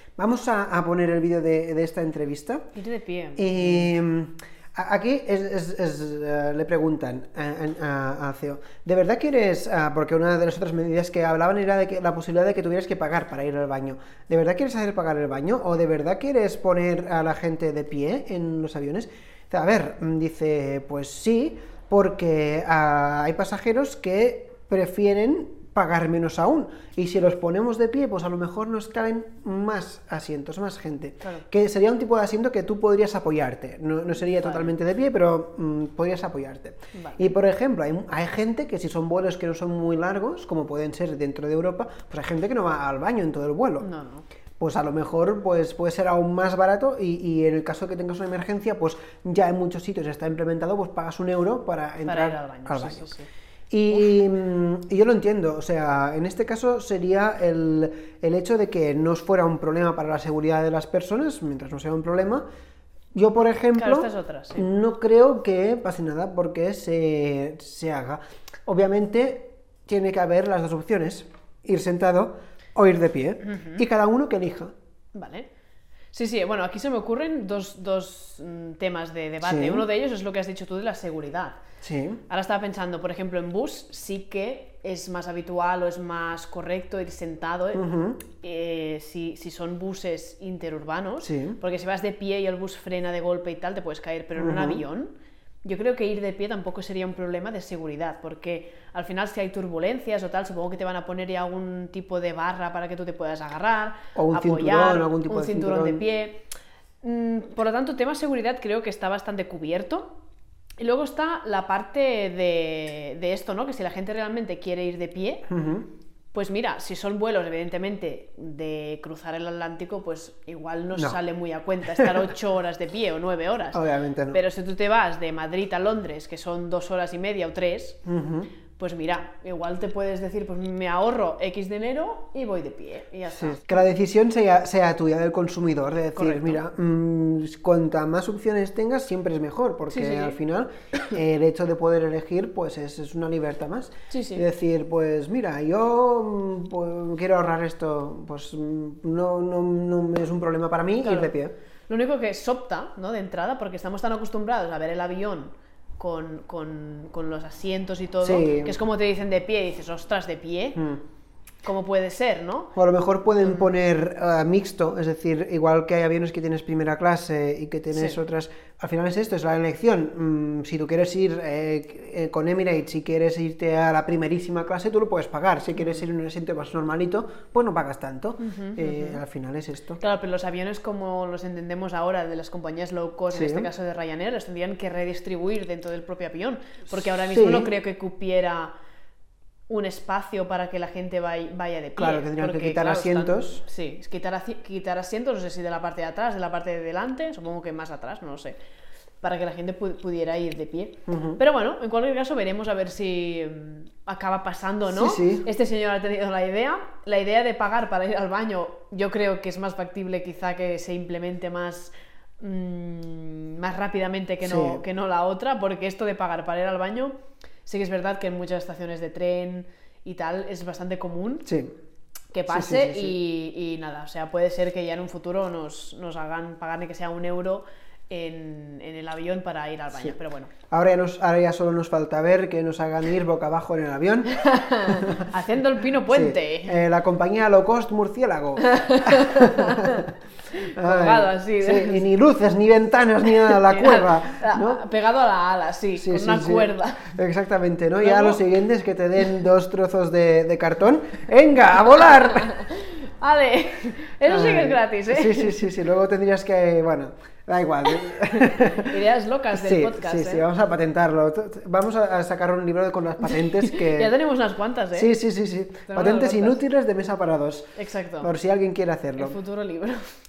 Vamos a, a poner el vídeo de, de esta entrevista. ir de pie. Eh, a- aquí es- es- es, eh, le preguntan a, a- a CEO, ¿de verdad quieres, ah, porque una de las otras medidas que hablaban era de que la posibilidad de que tuvieras que pagar para ir al baño, ¿de verdad quieres hacer pagar el baño o de verdad quieres poner a la gente de pie en los aviones? Dice, A ver, mm, dice, pues sí, porque ah, hay pasajeros que prefieren pagar menos aún y si los ponemos de pie pues a lo mejor nos caben más asientos más gente Claro. que sería un tipo de asiento que tú podrías apoyarte. No, no sería totalmente de pie, pero mm, podrías apoyarte. Vale. Y por ejemplo, hay, hay gente que si son vuelos que no son muy largos, como pueden ser dentro de Europa, pues hay gente que no va al baño en todo el vuelo. No, no. Pues a lo mejor pues, puede ser aún más barato y, y en el caso que tengas una emergencia, pues ya en muchos sitios está implementado, pues pagas un euro para entrar Para ir al baño. sí, sí, sí. y, mm, y yo lo entiendo, o sea, en este caso sería el, el hecho de que no fuera un problema para la seguridad de las personas, mientras no sea un problema. Yo, por ejemplo, esta es otra, sí. no creo que pase nada porque se, se haga. Obviamente tiene que haber las dos opciones, ir sentado o ir de pie, y cada uno que elija. Vale. Sí, sí, bueno, aquí se me ocurren dos, dos, mm, temas de debate. Sí. Uno de ellos es lo que has dicho tú de la seguridad. Sí. Ahora estaba pensando, por ejemplo, en bus sí que es más habitual o es más correcto ir sentado eh, Ujú. eh, si, si son buses interurbanos, Sí. porque si vas de pie y el bus frena de golpe y tal, te puedes caer, pero en un Ujú. avión yo creo que ir de pie tampoco sería un problema de seguridad, porque al final si hay turbulencias o tal, supongo que te van a poner ya algún tipo de barra para que tú te puedas agarrar, O un apoyar, cinturón, algún tipo un de cinturón de cinturón. pie. Mm, Por lo tanto, tema seguridad creo que está bastante cubierto. Y luego está la parte de, de esto, ¿no? Que si la gente realmente quiere ir de pie, Ujú. pues mira, si son vuelos, evidentemente, de cruzar el Atlántico, pues igual no, No. sale muy a cuenta estar ocho horas de pie o nueve horas. Obviamente no. Pero si tú te vas de Madrid a Londres, que son dos horas y media o tres, Ujú. pues mira, igual te puedes decir, pues me ahorro X dinero y voy de pie. Y ya Sí, está. Que la decisión sea, sea tuya del consumidor, de decir, Correcto. mira, mm, cuanta más opciones tengas, siempre es mejor, porque Sí, sí, sí. al final eh, el hecho de poder elegir, pues es, es una libertad más. Sí, sí. Y decir, pues mira, yo mm, pues, quiero ahorrar esto, pues mm, no, no, no es un problema para mí Claro. ir de pie. Lo único que sopta, ¿no? De entrada, porque estamos tan acostumbrados a ver el avión con, con- con los asientos y todo, Sí. que es como te dicen de pie, y dices, ostras, de pie, Mm. ¿cómo puede ser, no? O a lo mejor pueden poner ah, mixto, es decir, igual que hay aviones que tienes primera clase y que tienes Sí. otras. Al final es esto, es la elección. Mm, si tú quieres ir eh, eh, con Emirates, si quieres irte a la primerísima clase, tú lo puedes pagar. Si quieres ir en un asiento más normalito, pues no pagas tanto. Eh, Al final es esto. Claro, pero los aviones como los entendemos ahora de las compañías low cost, Sí. en este caso de Ryanair, los tendrían que redistribuir dentro del propio avión, porque ahora mismo Sí. no creo que cupiera un espacio para que la gente vai- vaya de pie. Claro, tendrían que porque, quitar claro, están- asientos. sí, es quitar, aci- quitar asientos, no sé si de la parte de atrás, de la parte de delante, supongo que más atrás, no lo sé, para que la gente pu- pudiera ir de pie. Pero bueno, en cualquier caso veremos a ver si mm, acaba pasando o no. Sí, sí. Este señor ha tenido la idea. La idea de pagar para ir al baño, yo creo que es más factible quizá que se implemente más, mm, más rápidamente que no, Sí. que no la otra, porque esto de pagar para ir al baño, sí que es verdad que en muchas estaciones de tren y tal es bastante común Sí. Sí, sí, que sí, pase sí. Y, y nada, o sea, puede ser que ya en un futuro nos, nos hagan pagar ni que sea un euro en, en el avión para ir al baño. Sí. Pero bueno, Ahora ya, nos, ahora ya solo nos falta ver que nos hagan ir boca abajo en el avión. haciendo el pino Sí, puente. eh, la compañía low cost murciélago. Colgado así, sí, de- y ni luces, ni ventanas, ni nada, la cuerda. ¿no? Ah, Pegado a la ala, sí, Sí, con sí, una sí. cuerda. Exactamente, ¿no? Ya Luego- lo siguiente es que te den dos trozos de, de cartón. ¡Venga, a volar! Ale, eso sí que es Ay, gratis, ¿eh? Sí, sí, sí, sí. Luego tendrías que. Bueno, da igual. Ideas locas del sí, podcast, sí, ¿eh? sí, vamos a patentarlo. Vamos a a sacar un libro con las patentes que. Ya tenemos unas cuantas, ¿eh? Sí, sí, sí, sí. Patentes notas. inútiles de mesa para dos. Exacto. Por si alguien quiere hacerlo. El futuro libro.